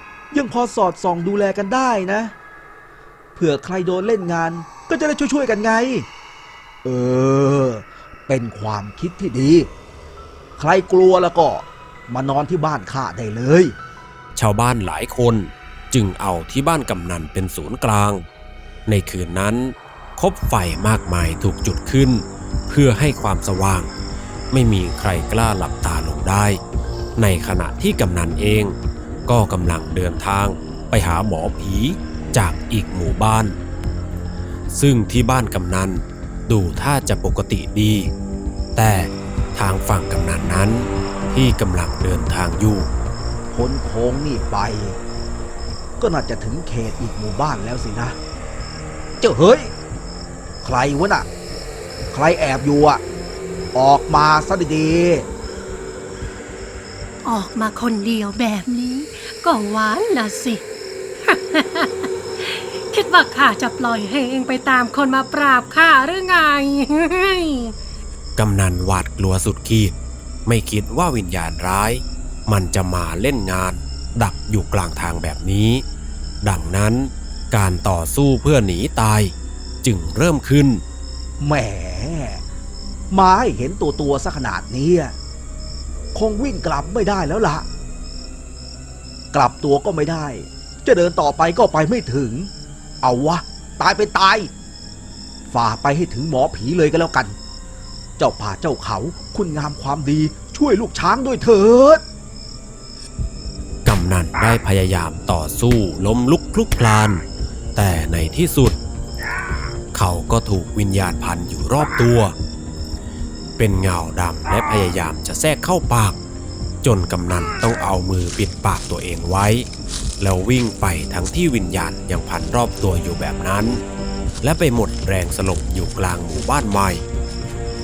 ยังพอสอดส่องดูแลกันได้นะ เผื่อใครโดนเล่นงานก็จะได้ช่วยๆกันไง เออ เป็นความคิดที่ดี ใครกลัวแล้วก็มานอนที่บ้านข้าได้เลย ชาวบ้านหลายคน จึงเอาที่บ้านกำนันเป็นศูนย์กลาง ในคืนนั้นคบไฟมากมายถูกจุดขึ้น เพื่อให้ความสว่าง ไม่มีใครกล้าหลับตาลงได้ ในขณะที่กำนันเอง ก็กำลังเดินทางไปหาหมอผีจากอีกหมู่บ้าน ซึ่งที่บ้านกำนันดูท่าจะปกติดี แต่ทางฝั่งกำนันนั้นที่กำลังเดินทางอยู่พ้นโค้งนี่ไป ก็น่าจะถึงเขตอีกหมู่บ้านแล้วสินะ เจ้าเฮ้ย ใครวะน่ะ ใครแอบอยู่อะ ออกมาซะดีออกมาคนเดียวแบบนี้ ก็หวานนะสิ คิดว่าข้าจะปล่อยให้เองไปตามคนมาปราบข้าหรือไง กำนันหวาดกลัวสุดขีด ไม่คิดว่าวิญญาณร้าย มันจะมาเล่นงาน ดักอยู่กลางทางแบบนี้ ดังนั้นการต่อสู้เพื่อหนีตายจึงเริ่มขึ้น แหมมาให้เห็นตัวตัวซะขนาดนี้ คงวิ่งกลับไม่ได้แล้วล่ะ กลับตัวก็ไม่ได้ จะเดินต่อไปก็ไปไม่ถึง เอาวะ ตายไปตาย ฝ่าไปให้ถึงหมอผีเลยก็แล้วกัน เจ้าป่าเจ้าเขา คุณงามความดีช่วยลูกช้างด้วยเถิด นันได้พยายามต่อสู้ล้มลุกคลุกคลาน แต่ในที่สุด เขาก็ถูกวิญญาณพันอยู่รอบตัว เป็นเงาดำและพยายามจะแทรกเข้าปาก จนกำนันต้องเอามือปิดปากตัวเองไว้ แล้ววิ่งไปทั้งที่วิญญาณยังพันรอบตัวอยู่แบบนั้น และไปหมดแรงสลบอยู่กลางหมู่บ้านใหม่